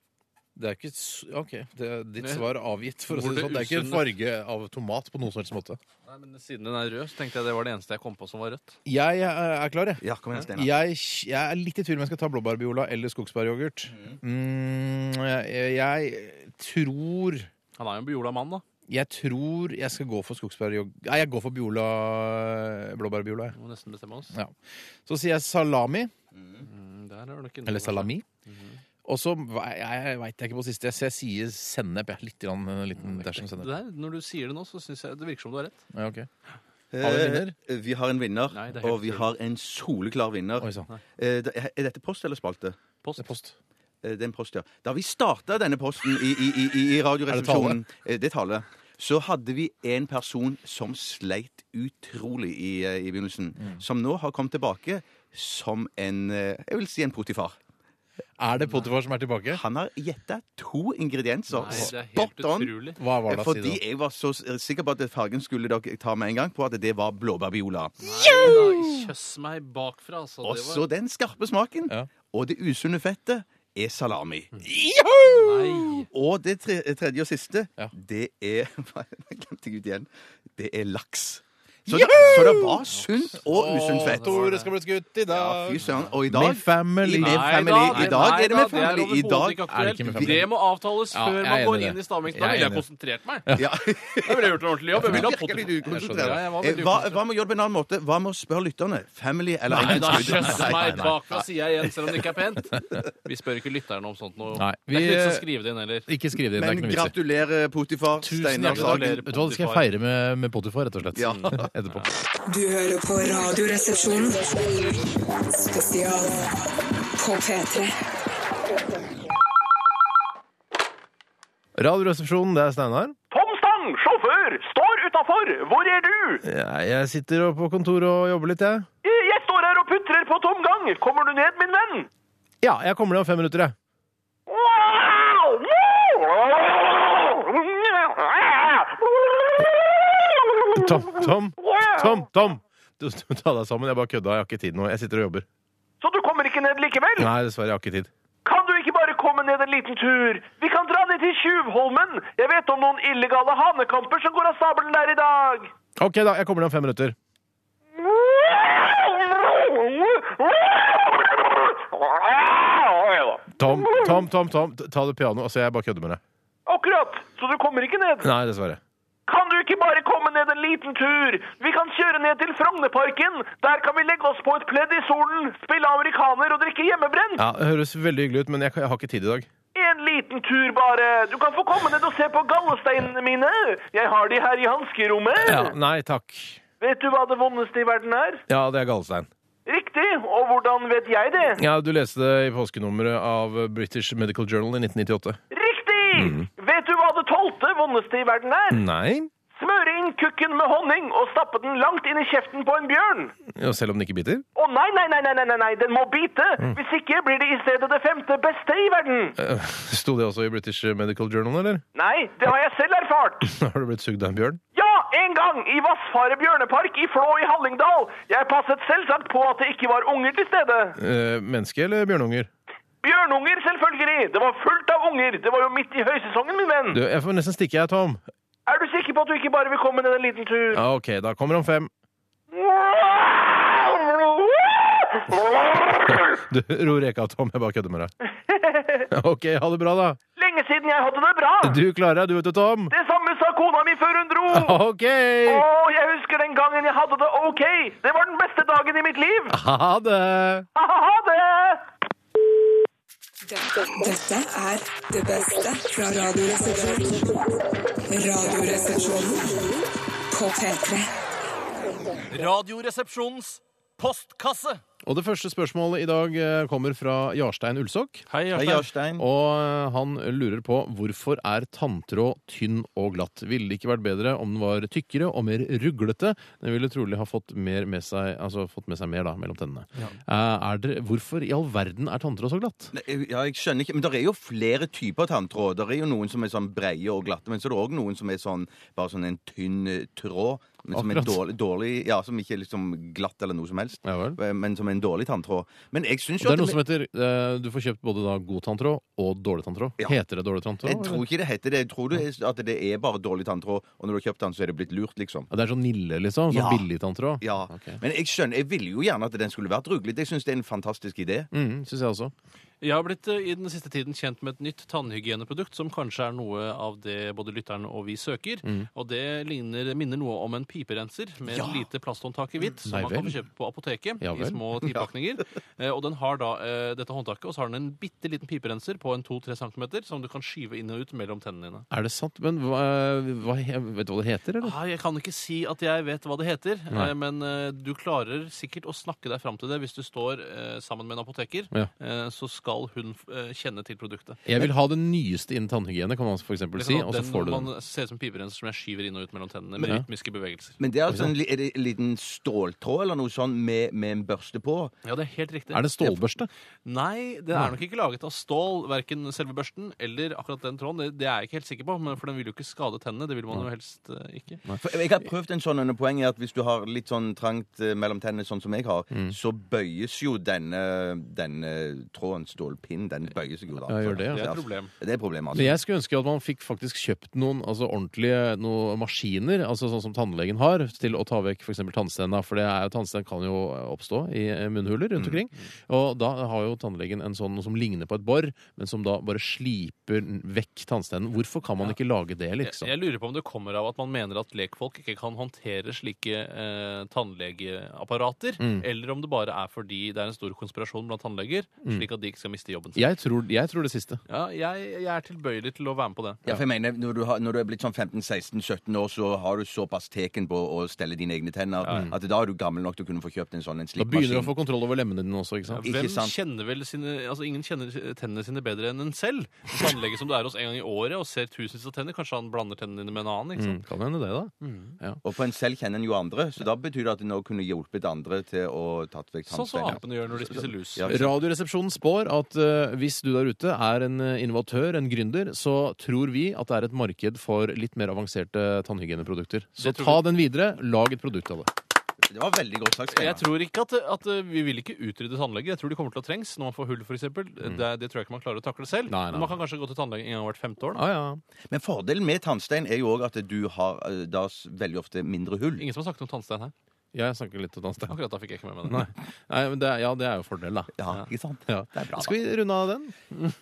Det er ikke s- OK, det er ditt Nei. svar avgitt. For å si det Hvor det sånn. Det er ikke en usunne- farge av tomat på noen som helst måte. Nei, men Siden den er rød, så tenkte jeg det var det eneste jeg kom på som var rødt. Jeg eh, er klar, jeg. ja, kom igjen, Steinar. Jeg, jeg er litt i tvil om jeg skal ta blåbærbiola eller skogsbæryoghurt. Mm, jeg, jeg tror Han er jo en biola mann, da. Jeg tror jeg skal gå for skogsbæryoghurt Nei, jeg går for biola, blåbærbiola. jeg. Vi må nesten bestemme oss. Ja. Så sier jeg salami. Mm, Der er det nok en- Eller salami. Og så vei- jeg veit jeg ikke på siste, så jeg sier sennep. Jeg. Litt grann, en liten dash om Det sennep. der, når du sier det nå, så syns jeg det virker som du har rett. Ja, ok. Eh, Har vi en vinner? Vi har en vinner, Nei, det er helt og vi har en soleklar vinner. Oi sann. Eh, da- Er dette post eller spalte? Post. Det er post. Eh, Det er en post, ja. Da vi starta denne posten i, i, i, i Radioresepsjonen eh, Det taler. Så hadde vi en person som sleit utrolig i, eh, i begynnelsen. Mm. Som nå har kommet tilbake som en eh, Jeg vil si en potifar. Er det Potifar som er tilbake? Han har gjetta to ingredienser. Nei, det er helt Spot on! utrolig. Hva var det å si Fordi da? jeg var så s- sikker på at fargen skulle dere ta med en gang, på at det var blåbærbiola. Nei, Kjøss meg bakfra, altså. Og Det så var... den skarpe smaken Ja. Mm. og det usunne fettet er salami. Nei. Og det tre, tredje og siste, Ja. det er Hva jeg glemte jeg ut igjen? Det er laks. Så det, så det var sunt og usunt fett. Tore skal bli skutt i dag. Ja, fy søren. Og i Med dag family. I med Nei family. da, nei I dag nei er det da, med er family. I overhodet dag ikke er det ikke med aktuelt. family. Det må avtales Ja, jeg er før enig man i går det. inn i stavmiksen. Jeg Da er enig i ville jeg det. konsentrert meg. Da ja. ville jeg gjort en ordentlig jobb. Jeg ville Du ha virker litt fått... ukonsentrert. Ja, jeg var Eh, veldig Hva, ukonsentrert. hva med å gjøre det på en annen måte? Hva med å spørre lytterne? Family eller Nei, da Nei, kjøss nei, meg nei. bakfra, sier jeg igjen, selv om det ikke er pent. Vi spør ikke lytterne om sånt noe. Nei, Det er ikke vi- vits å skrive det inn heller. Ikke skriv det inn. Det er ikke Men noe vits i. gratulerer, Potifar. Tusen hjertelig takk. Steinar Sagen. Gratulerer, Vet du hva, det skal jeg Potifar. feire med, med Potifar, rett og slett. Mm, Ja. Etterpå. Du hører på Radioresepsjonen. Spesial på P3. Radioresepsjonen, det er Steinar. Tom Stang, sjåfør, står utafor. Hvor er du? Jeg, jeg sitter oppe på kontoret og jobber litt, jeg. Eh, Jeg står her og putrer på tomgang. Kommer du ned, min venn? Ja, jeg kommer ned om fem minutter, jeg. Tom, Tom, Tom, Tom! Du, du, ta deg sammen. Jeg bare kødda. Jeg har ikke tid nå. Jeg sitter og jobber. Så du kommer ikke ned likevel? Nei, dessverre. Jeg har ikke tid. Kan du ikke bare komme ned en liten tur? Vi kan dra ned til Tjuvholmen. Jeg vet om noen illegale hanekamper som går av stabelen der i dag. OK, da. Jeg kommer ned om fem minutter. Tom, Tom, Tom, Tom, ta det piano. Altså, jeg bare kødder med deg. Akkurat, så du kommer ikke ned. Nei, dessverre. Kan du ikke bare komme ned en liten tur? Vi kan kjøre ned til Frognerparken. Der kan vi legge oss på et pledd i solen, spille amerikaner og drikke hjemmebrent. Ja, Det høres veldig hyggelig ut, men jeg, jeg har ikke tid i dag. En liten tur bare. Du kan få komme ned og se på gallesteinene mine. Jeg har de her i hanskerommet. Ja, Nei takk. Vet du hva det vondeste i verden er? Ja, det er gallestein. Riktig, og hvordan vet jeg det? Ja, Du leste det i påskenummeret av British Medical Journal i 1998. Riktig! Mm. Vet du hva det tolvte vondeste i verden er? Nei. Smøre inn kukken med honning og stappe den langt inn i kjeften på en bjørn. Ja, selv om den ikke biter? Å nei, nei, nei, nei, nei, nei, nei, den må bite! Hvis ikke blir det i stedet det femte beste i verden. Mm. Eh, Sto det også i British Medical Journal, eller? Nei, det har jeg selv erfart. Har du blitt sugd av en bjørn? Ja, en gang! I Vassfare bjørnepark i Flå i Hallingdal. Jeg passet selvsagt på at det ikke var unger til stede. Eh, menneske eller bjørnunger? Bjørnunger, selvfølgelig! Det var fullt av unger! Det var jo midt i høysesongen, min venn. Du, jeg får nesten stikke, jeg, Tom. Er du sikker på at du ikke bare vil komme ned en liten tur? Ja, OK, da kommer om fem. Du, ro reka, Tom. Jeg bare kødder med deg. OK, ha det bra, da. Lenge siden jeg hadde det bra! Du klarer deg, du vet du, Tom. Det samme sa kona mi før hun dro! OK! Å, jeg husker den gangen jeg hadde det ok! Det var den beste dagen i mitt liv! Ha det! Ha det! Dette, dette er det beste fra Radioresepsjonen. Radioresepsjonen på P3. Radioresepsjonens postkasse. Og det første spørsmålet i dag eh, kommer fra Jarstein Ulsok. Hei, Hei, Jarstein. Jarstein. Og eh, han lurer på hvorfor er tanntråd tynn og glatt? Ville det ikke vært bedre om den var tykkere og mer ruglete? Den ville trolig ha fått, mer med, seg, altså, fått med seg mer da, mellom tennene. Eh, Er det, hvorfor i all verden er tanntråd så glatt? Nei, Eh, Ja, jeg skjønner ikke, men det er jo flere typer tanntråd. Det er jo noen som er sånn breie og glatte, men så er det òg noen som er sånn bare sånn en tynn eh, tråd. Men som er Akkurat. dårlig, dårlig Ja, som ikke er liksom glatt eller noe som helst. eh, Ja vel. Men som er en dårlig tanntråd. Men jeg syns Og det jo at er noe som heter eh, Du får kjøpt både da god tanntråd og dårlig tanntråd. Ja. Heter det dårlig tanntråd? Jeg tror eller? ikke det heter det. Jeg tror det er, at det er bare dårlig tanntråd, og når du har kjøpt den, så er det blitt lurt, liksom. Ja, det er sånn Nille, liksom? Sånn Ja. billig tanntråd? Ja. Ok. Men jeg skjønner, jeg ville jo gjerne at den skulle vært ruglete. Jeg syns det er en fantastisk idé. Mm, Syns jeg også. Jeg har blitt eh, i den siste tiden kjent med et nytt tannhygieneprodukt som kanskje er noe av det både lytteren og vi søker. Mm. Og det ligner, minner noe om en piperenser med et lite plasthåndtak i hvitt som Nei man kan vel. få kjøpt på apoteket Ja i vel. små tipakninger. Eh, Og den har da eh, dette håndtaket, og så har den en bitte liten piperenser på en 2-3 cm som du kan skyve inn og ut mellom tennene dine. Er det sant? Men hva, hva, vet du hva det heter, eller? Ah, jeg kan ikke si at jeg vet hva det heter, Nei. eh, men eh, du klarer sikkert å snakke deg fram til det hvis du står eh, sammen med en apoteker. Ja. eh, Så skal hun eh, kjenne til produktet. Jeg vil ha det nyeste innen tannhygiene, kan man for eksempel Det si. kan Og så være Liksom, den får du den. Man ser ut som piperenser som jeg skyver inn og ut mellom tennene med Ja. rytmiske bevegelser. Men det er altså en, li- er det en liten ståltråd eller noe sånn med, med en børste på. Ja, det er helt riktig. Er det stålbørste? Nei, den er nok ikke laget av stål, verken selve børsten eller akkurat den tråden. Det, det er jeg ikke helt sikker på, men for den vil jo ikke skade tennene. Det vil man jo helst eh, ikke. For jeg har prøvd en sånn, og poenget er at hvis du har litt sånn trangt eh, mellom tennene, sånn som jeg har, Mm. så bøyes jo denne, denne tråden, stålpinnen, den bøyer seg jo da. Ja, gjør det, ja. Det er et problem. Det er problemet, Men altså. jeg skulle ønske at man fikk faktisk kjøpt noen altså ordentlige noen maskiner, altså sånn som tannlegen har, til å ta vekk f.eks. tannstenene. For det er jo tannsten kan jo oppstå i eh, munnhuler rundt omkring. Og da har jo tannlegen en sånn som ligner på et bor, men som da bare sliper vekk tannstenen. Hvorfor kan man ikke lage det, Jeg, liksom? jeg lurer på om det kommer av at man mener at lekfolk ikke kan håndtere slike eh, tannlegeapparater, Mm. eller om det bare er fordi det er en stor konspirasjon blant tannleger, Mm. slik at de ikke skal miste jobben sin. Jeg tror, jeg tror det siste. Ja, jeg, jeg er tilbøyelig til å være med på det. Ja, for jeg mener, når du, har, når du er blitt sånn 15-16-17 år, så har du såpass teken på å stelle dine egne tenner at da er du gammel nok til å kunne få kjøpt en sånn en Da slik begynner du maskin. å få kontroll over lemmene dine også, ikke sant? Ikke Hvem sant? kjenner vel sine, altså Ingen kjenner tennene sine bedre enn en selv. En tannlege som du er hos en gang i året og ser tusenvis av tenner, kanskje han blander tennene dine med en annen. ikke sant? Mm, kan hende det, da. Og på en selv kjenner en jo andre, så da betyr det at en også kunne hjulpet andre til å tatt vekk Mm, Sånn som tannsteiner. apene gjør når de spiser lus. Ja. Radioresepsjonen spår at eh, hvis du der ute er en eh, innovatør, en gründer, så tror vi at det er et marked for litt mer avanserte tannhygieneprodukter. Så Det tror ta den videre, lag et produkt av det. Det var veldig godt sagt. Steinar. Jeg tror ikke at, at eh, vi vil ikke utrydde tannleger. Jeg tror de kommer til å trengs når man får hull, f.eks. Det, det tror jeg ikke man klarer å takle selv. Mm. Nei, nei. Men Man kan kanskje gå til tannlegen en gang hvert femte år. Da. Ah, ja. Men fordelen med tannstein er jo òg at du har eh, da s- veldig ofte mindre hull. Ingen som har snakket om tannstein her. Jeg snakker litt et annet sted. Akkurat da fikk jeg ikke med meg det. Nei. Nei, men det er, ja, det er jo fordel, da. Ja, ikke sant? Ja. Det er bra, Skal vi runde av den?